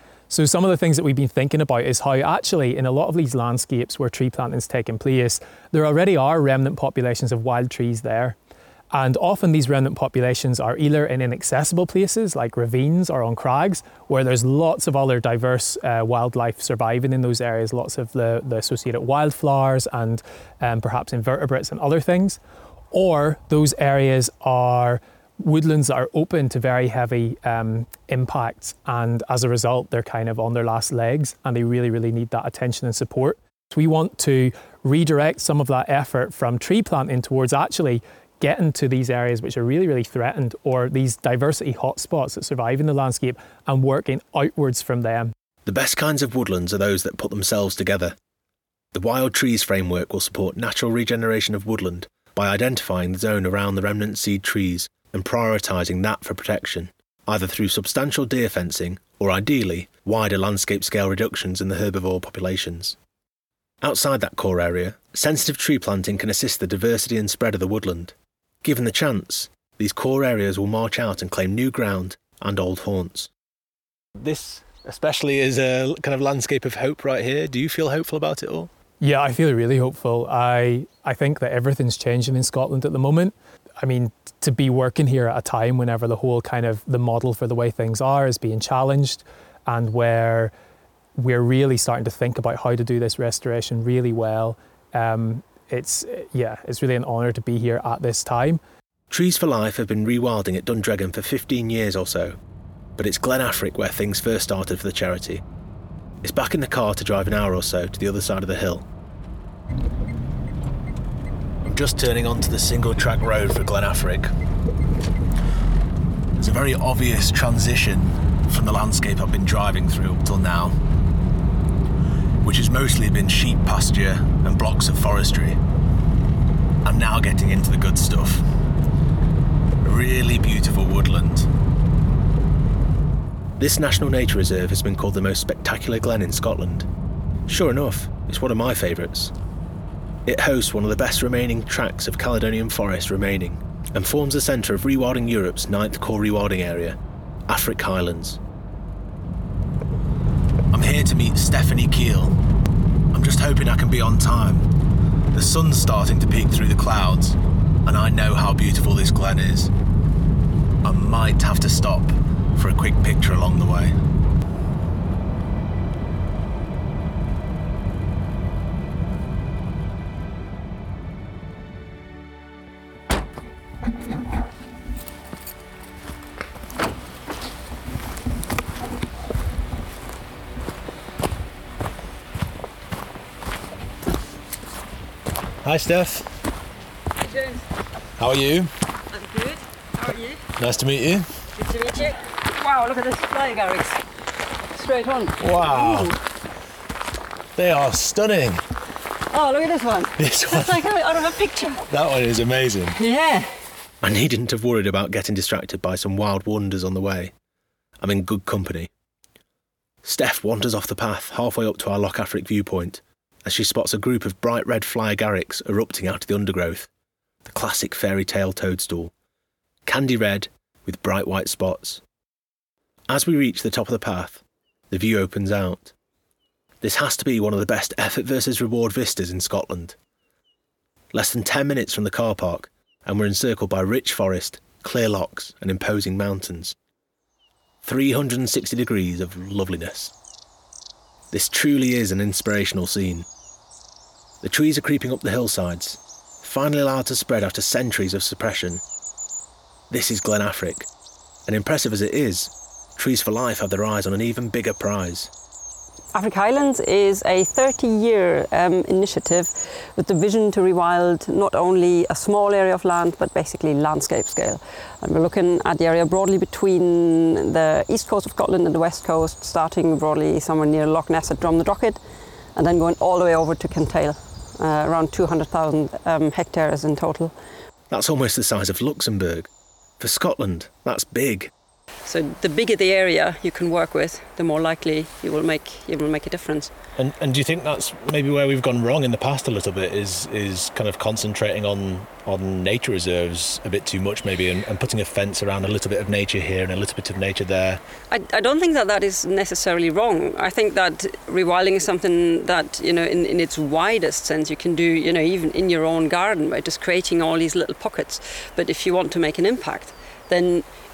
So some of the things that we've been thinking about is how actually in a lot of these landscapes where tree planting is taking place, there already are remnant populations of wild trees there. And often these remnant populations are either in inaccessible places like ravines or on crags, where there's lots of other diverse uh, wildlife surviving in those areas, lots of the, the associated wildflowers and um, perhaps invertebrates and other things. Or those areas are woodlands that are open to very heavy um, impacts, and as a result, they're kind of on their last legs and they really, really need that attention and support. We want to redirect some of that effort from tree planting towards actually get into these areas which are really, really threatened or these diversity hotspots that survive in the landscape and working outwards from them. The best kinds of woodlands are those that put themselves together. The Wild Trees Framework will support natural regeneration of woodland by identifying the zone around the remnant seed trees and prioritising that for protection, either through substantial deer fencing or ideally wider landscape scale reductions in the herbivore populations. Outside that core area, sensitive tree planting can assist the diversity and spread of the woodland, Given the chance, these core areas will march out and claim new ground and old haunts. This, especially, is a kind of landscape of hope right here. Do you feel hopeful about it all? Yeah, I feel really hopeful. I I think that everything's changing in Scotland at the moment. I mean, to be working here at a time whenever the whole kind of the model for the way things are is being challenged, and where we're really starting to think about how to do this restoration really well. Um, it's yeah, it's really an honour to be here at this time. Trees for Life have been rewilding at Dundreggan for 15 years or so, but it's Glen Affric where things first started for the charity. It's back in the car to drive an hour or so to the other side of the hill. I'm just turning onto the single track road for Glen Affric. There's a very obvious transition from the landscape I've been driving through up till now, which has mostly been sheep pasture and blocks of forestry. I'm now getting into the good stuff. Really beautiful woodland. This National Nature Reserve has been called the most spectacular glen in Scotland. Sure enough, it's one of my favourites. It hosts one of the best remaining tracts of Caledonian forest remaining and forms the centre of rewilding Europe's ninth core rewilding area, Affric Highlands. Here to meet Stephanie Keel. I'm just hoping I can be on time. The sun's starting to peek through the clouds, and I know how beautiful this glen is. I might have to stop for a quick picture along the way. Hi, Steph. James, How are you? I'm good. How are you? Nice to meet you. Good to meet you. Wow, look at this fly agarics. Straight on. Wow. Ooh. They are stunning. Oh, look at this one. This one, It's like out of a picture. that one is amazing. Yeah. I needn't have worried about getting distracted by some wild wonders on the way. I'm in good company. Steph wanders off the path halfway up to our Loch Affric viewpoint as she spots a group of bright red fly agarics erupting out of the undergrowth. The classic fairy tale toadstool. Candy red with bright white spots. As we reach the top of the path, the view opens out. This has to be one of the best effort versus reward vistas in Scotland. Less than 10 minutes from the car park, and we're encircled by rich forest, clear lochs, and imposing mountains. 360 degrees of loveliness. This truly is an inspirational scene. The trees are creeping up the hillsides, finally allowed to spread after centuries of suppression. This is Glen Affric, and impressive as it is, Trees for Life have their eyes on an even bigger prize. Affric Highlands is a 30 year um, initiative with the vision to rewild not only a small area of land but basically landscape scale. And we're looking at the area broadly between the east coast of Scotland and the west coast, starting broadly somewhere near Loch Ness at Drumnadrochit and then going all the way over to Kintail, uh, around 200,000 um, hectares in total. That's almost the size of Luxembourg. For Scotland, that's big. So the bigger the area you can work with, the more likely you will make you will make a difference. And, and do you think that's maybe where we've gone wrong in the past a little bit? Is is kind of concentrating on on nature reserves a bit too much, maybe, and, and putting a fence around a little bit of nature here and a little bit of nature there? I, I don't think that that is necessarily wrong. I think that rewilding is something that you know, in, in its widest sense, you can do. You know, even in your own garden by just creating all these little pockets. But if you want to make an impact, then